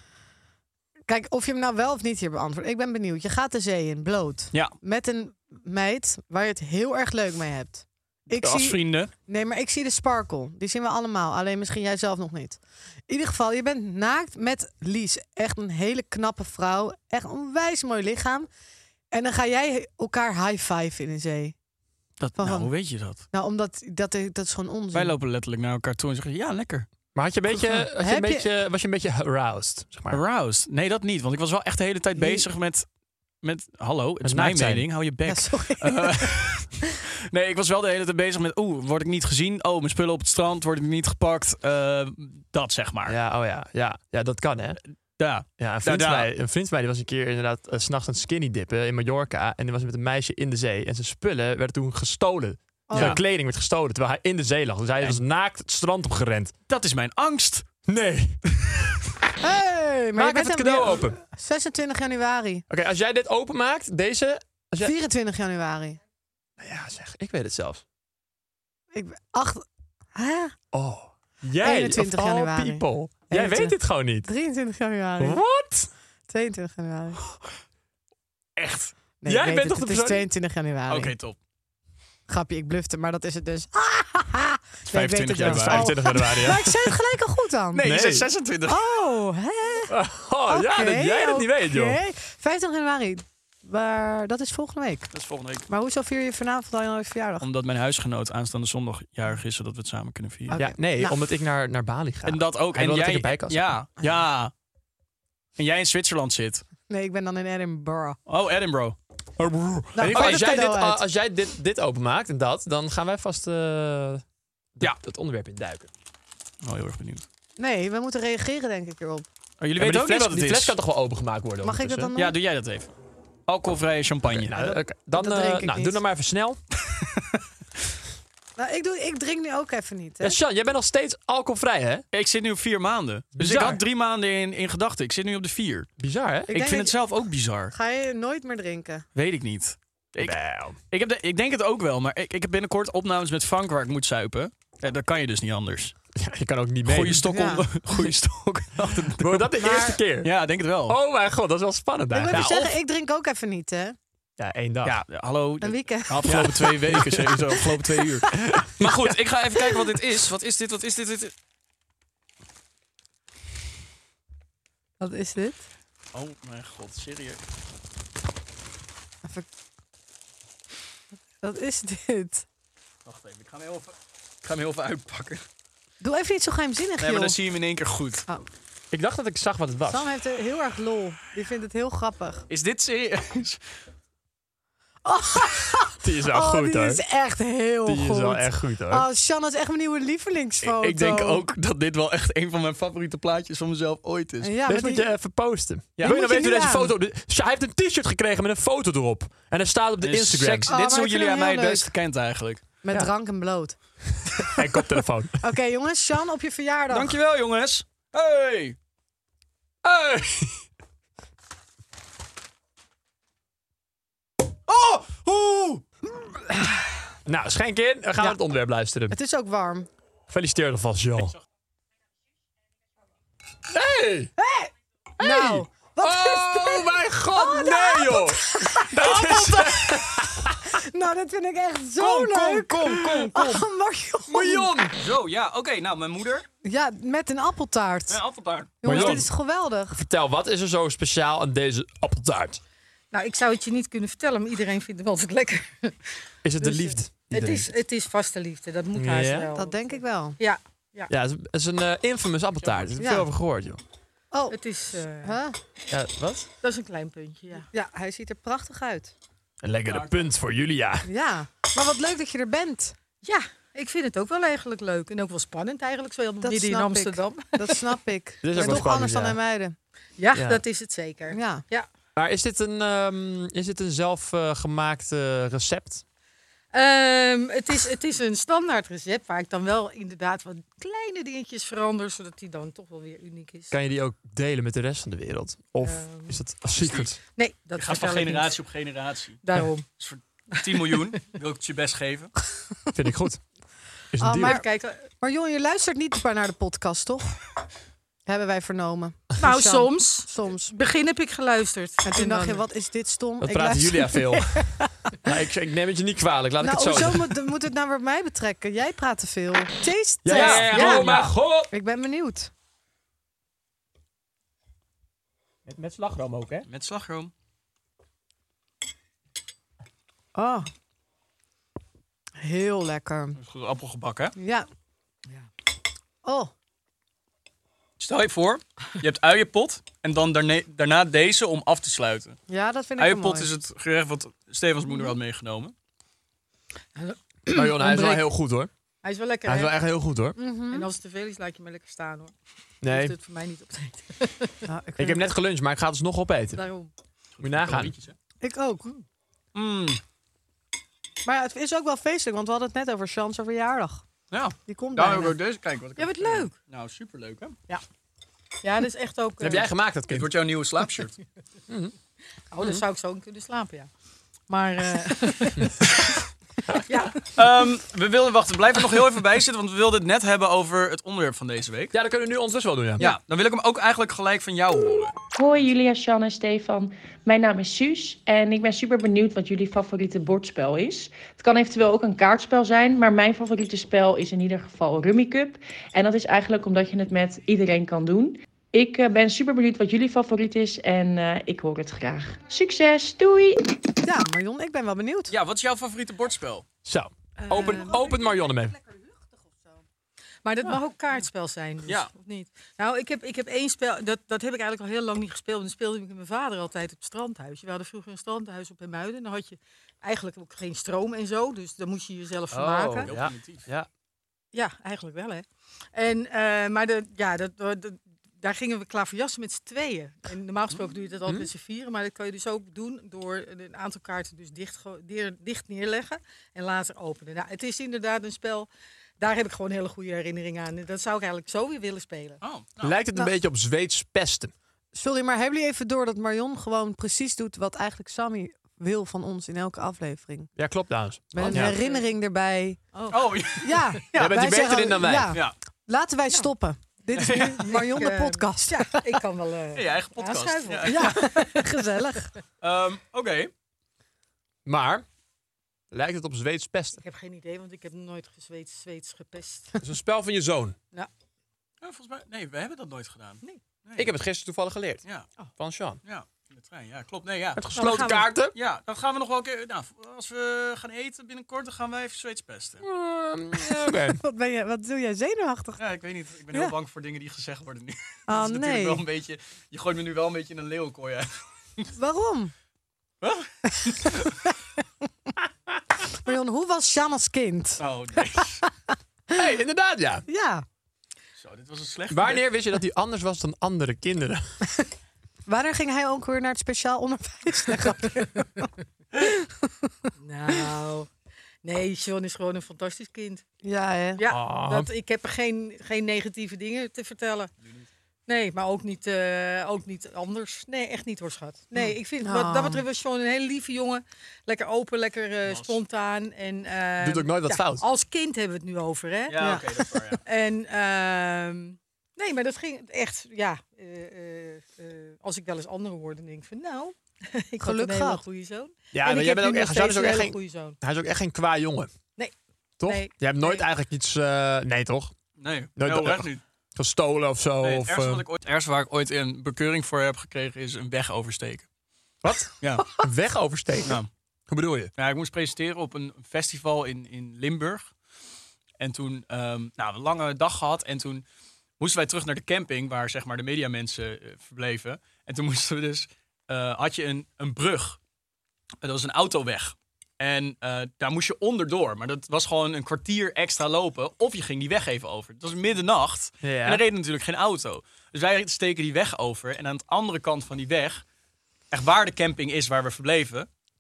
Kijk, of je hem nou wel of niet hier beantwoordt. Ik ben benieuwd. Je gaat de zee in, bloot. Ja. Met een meid waar je het heel erg leuk mee hebt. Ik Als zie, vrienden. nee, maar ik zie de sparkle. Die zien we allemaal. Alleen misschien jij zelf nog niet. In ieder geval, je bent naakt met Lies. Echt een hele knappe vrouw. Echt een onwijs mooi lichaam. En dan ga jij elkaar high five in de zee. Dat, Waarom? nou, hoe weet je dat? Nou, omdat dat, dat is gewoon onzin. Wij lopen letterlijk naar elkaar toe en zeggen: Ja, lekker. Maar had je een beetje, gedaan. had je een Heb je- beetje, was je een beetje aroused, zeg maar? Aroused. Nee, dat niet. Want ik was wel echt de hele tijd Nee. bezig met. met Hallo, het is naakt mijn zijn. mening. Hou je bek. ja, sorry. Eh, nee, ik was wel de hele tijd bezig met. Oeh, word ik niet gezien? Oh, mijn spullen op het strand worden niet gepakt. Eh, dat zeg maar. Ja. Ja, oh ja, ja. Ja, dat kan, hè? Ja, een vriend, Nou, van daar- mij, een vriend van mij die was een keer inderdaad eh, 's s'nachts aan het skinny dippen in Mallorca. En die was met een meisje in de zee. En zijn spullen werden toen gestolen. Oh. Zijn kleding werd gestolen terwijl hij in de zee lag. Dus hij was naakt het strand opgerend. Dat is mijn angst. Nee. Hey, maar je Maak bent even het hem cadeau weer- open. Oké, 26 januari. als jij dit openmaakt, deze... Als jij... 24 januari. Ja, zeg, ik weet het zelf. Ik ben acht. Hè? Oh. Jij, 21 of all januari. people. Jij 21. weet dit gewoon niet. 23 januari. Wat? 22 januari. Echt. Nee, Jij ik weet bent het, toch het de is persoon- 22 januari. Oké, top. Grapje, ik blufte, maar dat is het dus. Nee, ik weet 25 het wel. Ja, dat is Oh. 25 januari, Maar ja. ik zei het gelijk al goed dan. Nee, Nee. je zei 26. Oh, hè? Oh, ja, dat Oké, jij dat niet weet, joh. oké. 25 januari. Maar dat is volgende week. Dat is volgende week. Maar hoezo vier je vanavond al je verjaardag? Omdat mijn huisgenoot aanstaande zondag jarig is, zodat we het samen kunnen vieren. Oké. Ja, nee, Nou. omdat ik naar, naar Bali ga. En dat ook. Hij en wil dat jij ik erbij kan Ja, ja. En jij in Zwitserland zit. Nee, ik ben dan in Edinburgh. Oh, Edinburgh. Nou, Maar gooi Oh, als dat jij, dit, cadeau uit. als jij dit, dit openmaakt en dat, dan gaan wij vast eh, Ja. het onderwerp in duiken. Oh, heel erg benieuwd. Nee, we moeten reageren denk ik hierop. Oh, jullie weten ook niet wat het Die fles is. kan toch wel opengemaakt worden? Mag ik dat dan ondertussen? nog? Ja, doe jij dat even. Alcoholvrije champagne. Oké, nou, oké. Dan, dat eh, drink ik nou, niet. doe nou maar even snel. Nou, ik, doe, ik drink nu ook even niet. Hè? Ja, Sjan, jij bent nog steeds alcoholvrij, hè? eh, Ik zit nu op vier maanden. Dus Bizar. ik had drie maanden in, in gedachten. Ik zit nu op de vier. Ik, Bizar, hè? denk vind dat het je- zelf ook bizar. Ga je nooit meer drinken? Weet ik niet. Ik, ik, heb de- ik denk het ook wel, maar ik, ik heb binnenkort opnames met Frank waar ik moet zuipen. Ja, dat kan je dus niet anders. Ja, je kan ook niet mee. Goeie stok, Ja. om, goeie stok achter de deur. Wordt dat de eerste keer? Ja, ik denk het wel. Oh mijn god, dat is wel spannend Ik wil even eigenlijk. zeggen, ik drink ook even niet, hè? Ja, één dag. Ja, hallo. Een weekend. Afgelopen twee weken, sowieso. Afgelopen twee uur. maar goed, ik ga even kijken wat dit is. Wat is dit? Wat is dit? dit? Wat is dit? Oh mijn god, serieus. Even- Wat is dit? Wacht even, ik ga hem heel even, ik ga hem heel even uitpakken. Doe even niet zo geheimzinnig, Nee, maar dan joh. Oh. zie je hem in één keer goed. Ik dacht dat ik zag wat het was. Sam heeft er heel erg lol. Die vindt het heel grappig. Is dit serieus? Die is wel oh, goed, dit hoor. is echt heel Die goed. is wel echt goed, hoor. Oh, Shan, dat is echt mijn nieuwe lievelingsfoto. Ik denk ook dat dit wel echt een van mijn favoriete plaatjes van mezelf ooit is. Ja, Dit maar moet die- je even posten. Wil je Ja. Die nou moet weten je hoe deze nu foto... Hij heeft een t-shirt gekregen met een foto erop. En hij staat op de Dit is Instagram. seks- Oh, dit is maar hoe ik vind jullie hem aan mij heel het beste leuk. kent eigenlijk. Met Ja. drank en bloot. En koptelefoon. Oké, jongens, Shan, op je verjaardag. Dankjewel jongens. Hey! Hey! Oh! Oeh! nou, schenk in. We gaan het onderwerp luisteren. Het is ook warm. Gefeliciteerd alvast, Jan. Hey! Nou, wat is nou, Oh mijn god, nee joh! Dat is... dit? Nou, dat vind ik echt zo Kom, kom, leuk. kom, kom, kom. Oh, Marion. Miljoen! Zo, ja, oké. nou, mijn moeder. Ja, met een appeltaart. Mijn appeltaart. Jongens, Marion. dit is geweldig. Vertel, wat is er zo speciaal aan deze appeltaart? Nou, ik zou het je niet kunnen vertellen, maar iedereen vindt het altijd lekker. Is het de Dus, eh, liefde? die het, erin is, zit? het is vaste liefde, dat moet haast Ja? wel. Dat denk ik wel. Ja, Ja, het is- het is een eh, infamous appeltaart. Daar heb ik Ja. veel over gehoord, joh. Oh, het is, eh, huh? Ja, wat? dat is een klein puntje, ja. ja, hij ziet er prachtig uit. Een lekkere punt voor Julia. Ja, maar wat leuk dat je er bent. Ja, ik vind het ook wel eigenlijk leuk en ook wel spannend eigenlijk, zo helemaal Dat midden in snap ik. Amsterdam. Dat snap ik. wel Dat is toch spannend, anders dan ja. in Muiden. Ja, Ja. dat is het zeker. Ja. Ja. Maar is dit een, ehm, is dit een zelfgemaakt recept? Ehm, het, is, het is een standaard recept waar ik dan wel inderdaad wat kleine dingetjes verander, zodat die dan toch wel weer uniek is. Kan je die ook delen met de rest van de wereld? Of Ehm. is dat een secret? Nee, dat Het gaat van vertel ik generatie niet. op generatie. Daarom. Dus voor 10 miljoen wil ik het je best geven. Vind ik goed. Is een Oh, deal. maar- Even kijken. Maar joh, je luistert niet maar naar de podcast, toch? Hebben wij vernomen. Nou, Suzanne. soms. Soms. Begin heb ik geluisterd. En toen dacht je, wat is dit stom? Dat Ik praten luister- Julia veel. Maar Nou, ik, ik neem het je niet kwalijk, laat ik Nou, het zo hoezo zeggen. moet, moet het nou weer op mij betrekken? Jij praat te veel. Taste Ja, test. ja, ja, oh mijn god. Ik ben benieuwd. Met, slagroom ook, hè? Met slagroom. Oh. Heel lekker. Goed appelgebak, hè? Ja. Oh, Stel je voor, je hebt uienpot en dan daarna, daarna deze om af te sluiten. ja, dat vind ik wel Uienpot mooi. is het gerecht wat Stefans moeder had meegenomen. Maar Jon, Nou, hij is wel heel goed, hoor. Hij is wel lekker, Hij is hè? wel echt heel goed, hoor. En als het te veel is, laat je me lekker staan, hoor. Je Nee, hoeft het voor mij niet op te eten. Ja, ik, ik heb net geluncht, maar ik ga het dus Nou, nog opeten. Daarom. Moet je nagaan. Rietjes, hè? ik ook. Mm, Maar het is ook wel feestelijk, want we hadden het net over Sean's verjaardag. ja, Die komt daar heb Nou, ik bijna. ook deze. Kijk wat ik Ja, heb wat gekregen. leuk. Nou, superleuk, hè? Ja, dat is echt ook... Dat heb eh, jij gemaakt, dat Dit kind. wordt jouw nieuwe slaapshirt. Oh, Mhm. dan zou ik zo kunnen slapen, ja. Maar eh, Ehm, we wilden, wachten, blijf er nog heel even bij zitten, want we wilden het net hebben over het onderwerp van deze week. Ja, dat kunnen we nu ons dus wel doen, ja. Ja, dan wil ik hem ook eigenlijk gelijk van jou horen. Hoi Julia, Sjan en Stefan. Mijn naam is Suus en ik ben super benieuwd wat jullie favoriete bordspel is. Het kan eventueel ook een kaartspel zijn, maar mijn favoriete spel is in ieder geval Rummy Cup. En dat is eigenlijk omdat je het met iedereen kan doen. Ik eh, ben super benieuwd wat jullie favoriet is en eh, ik hoor het graag. Succes, doei! Ja, Marion, ik ben wel benieuwd. Ja, wat is jouw favoriete bordspel? Zo, open, open Marion ermee. maar dat mag ook kaartspel zijn, dus, Ja. of niet? Nou, ik heb, ik heb één spel... Dat, dat heb ik eigenlijk al heel lang niet gespeeld. want Dat speelde ik met mijn vader altijd op het strandhuisje. We hadden vroeger een strandhuis op Hemuiden. En dan had je eigenlijk ook geen stroom en zo. Dus dan moest je jezelf vermaken. Oh, ja. ja. Ja, eigenlijk wel, hè. En, eh, maar de, ja, dat, dat- dat- daar gingen we klaverjassen met z'n tweeën. En normaal gesproken doe je dat Mhm. altijd met z'n vieren. Maar dat kan je dus ook doen door een aantal kaarten dus dicht, ge- deer- dicht neerleggen. En later openen. Nou, het is inderdaad een spel... Daar heb ik gewoon hele goede herinneringen aan. En Dat zou ik eigenlijk zo weer willen spelen. Oh, nou, Lijkt het een beetje op Zweeds pesten. Sorry, maar hebben jullie even door dat Marion gewoon precies doet wat eigenlijk Sammy wil van ons in elke aflevering? Ja, klopt, dames. Met een Ja. herinnering erbij. oh, ja. Ja, Jij bent wij hier beter zeggen- in dan wij. Ja, Ja. laten wij stoppen. Dit is nu Marion de eh, podcast. Ja, Ik kan wel... eh, Ja, je eigen podcast. aanschuiven. ja Ja. gezellig. Ehm, Oké. Maar, lijkt het op Zweeds pesten? Ik heb geen idee, want ik heb nooit gezweet, Zweeds gepest. Dat is een spel van je zoon. Ja, volgens mij, nee, we hebben dat nooit gedaan. Nee. Ik heb het gisteren toevallig geleerd. Ja, Van Sean. ja, in de trein. Ja, klopt. Nee, ja. Met gesloten gaan we- kaarten. Ja, dan gaan we nog wel een keer... Nou, als we gaan eten binnenkort, dan gaan we even Zweeds pesten. Mm, Oké. Wat, ben je, wat doe jij zenuwachtig? Ja, ik weet niet. Ik ben Ja. heel bang voor dingen die gezegd worden nu. Oh dat is natuurlijk nee, wel een beetje... Je gooit me nu wel een beetje in een leeuwenkooi uit. waarom? Marion, hoe was Sjaan als kind? Oh, nee. hey, inderdaad, ja. Ja, Zo, dit was een slechte... Wanneer wist je dat hij anders was dan andere kinderen? wanneer ging hij ook weer naar het speciaal onderwijs? Nou... Nee, John is gewoon een fantastisch kind. Ja, hè? Ja, Oh, Ah. dat, ik heb er geen, geen negatieve dingen te vertellen. Nee, maar ook niet, eh, ook niet anders. Nee, echt niet hoor, schat. Nee, Hm. ik vind wat dat Nou. betreft was Sean een hele lieve jongen. Lekker open, lekker eh, spontaan. En, eh, Doet ook nooit wat ja, fout. Als kind hebben we het nu over, hè? Ja, oké, dat is waar, ja. En ehm, nee, maar dat ging echt, ja. eh, eh, eh, als ik wel eens andere woorden denk ik van nou, ik had een Geluk hele gehad. goede zoon. Ja, en maar ik jij heb bent ook nu nog echt, Sean is steeds ook een echt hele geen, goede zoon. hij is ook echt geen kwa jongen. Nee. Toch? Nee. Jij hebt nooit Nee. eigenlijk iets... eh, nee, toch? Nee, Nou, dat- nee oprecht niet. Gestolen of zo? Nee, het, of, ergste eh, wat ik ooit, het ergste waar ik ooit een bekeuring voor heb gekregen is een weg oversteken. Wat? Ja. Nou. Een weg oversteken? ja. Hoe bedoel je? Ja, Nou, ik moest presenteren op een festival in, in Limburg. En toen, ehm nou, een lange dag gehad. En toen moesten wij terug naar de camping waar, zeg maar, de mediamensen eh, verbleven. En toen moesten we dus, eh, had je een, een brug. En Dat was een autoweg. En eh, daar moest je onderdoor. Maar dat was gewoon een kwartier extra lopen. Of je ging die weg even over. Het was middernacht. Ja. En er reed natuurlijk geen auto. Dus wij steken die weg over. En aan de andere kant van die weg, echt waar de camping is waar we verbleven,